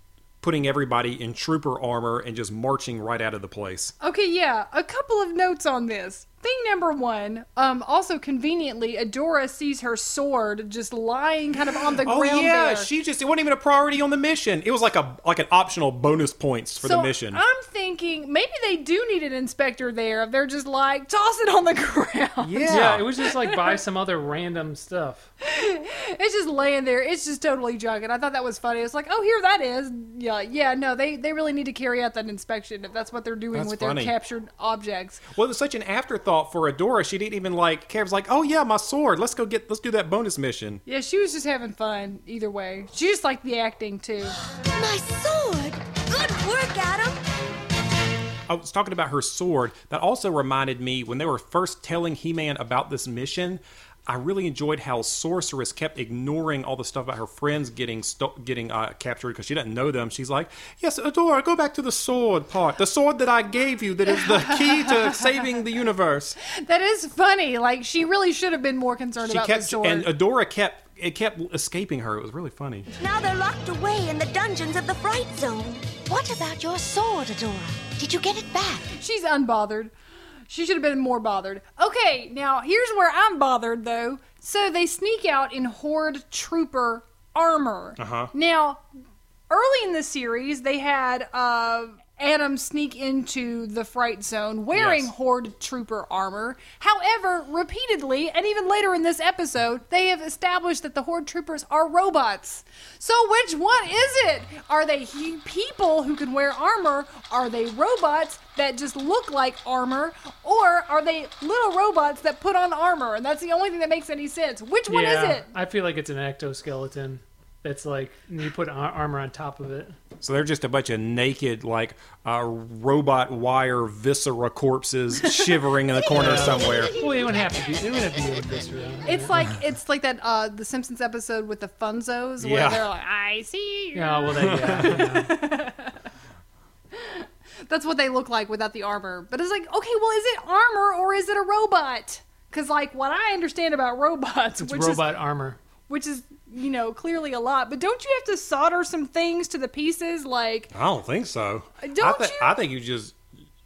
putting everybody in trooper armor and just marching right out of the place. Okay, yeah, a couple of notes on this. Thing number one, um, also conveniently, Adora sees her sword just lying kind of on the Oh ground yeah, there. she just it wasn't even a priority on the mission. It was like a like an optional bonus points for so the mission. I'm thinking maybe they do need an inspector there. If they're just like toss it on the ground, yeah. it was just like buy some other random stuff. it's just laying there. It's just totally junk, and I thought that was funny. It's like, oh, here that is. Yeah, yeah. No, they they really need to carry out that inspection if that's what they're doing That's with funny. their captured objects. Well, it was such an afterthought thought for Adora, she didn't even like care. It was like, oh yeah, my sword. Let's go get. Let's do that bonus mission. Yeah, she was just having fun either way. She just liked the acting too. My sword! Good work, Adam! I was talking about her sword. That also reminded me when they were first telling He Man about this mission. I really enjoyed how Sorceress kept ignoring all the stuff about her friends getting sto- getting uh, captured because she doesn't know them. She's like, "Yes, Adora, go back to the sword part. The sword that I gave you that is the key to saving the universe." That is funny. Like she really should have been more concerned She about kept the sword. and Adora kept it kept escaping her. It was really funny. Now they're locked away in the dungeons of the Fright Zone. What about your sword, Adora? Did you get it back? She's unbothered. She should have been more bothered. Okay, now here's where I'm bothered though. So they sneak out in Horde Trooper armor. Uh-huh. Now, early in the series, they had uh, Adam sneak into the Fright Zone wearing Yes. Horde Trooper armor. However, repeatedly, and even later in this episode, they have established that the Horde Troopers are robots. So, which one is it? Are they he- people who can wear armor? Are they robots that just look like armor? Or are they little robots that put on armor? And that's the only thing that makes any sense. Which one yeah, is it? I feel like it's an ectoskeleton that's like you put ar- armor on top of it. So they're just a bunch of naked, like uh, robot wire viscera corpses shivering in the corner somewhere. Well, it wouldn't have to be. It wouldn't have to be like this, really. It's like it's like that uh the Simpsons episode with the Funzos where Yeah. they're like, I see. Yeah, well, that, yeah. That's what they look like without the armor. But it's like, okay, well, is it armor or is it a robot? Because like what I understand about robots, It's which robot is armor. which is you know clearly a lot, but don't you have to solder some things to the pieces? Like I don't think so. I, Uh, Don't thi- I think you just,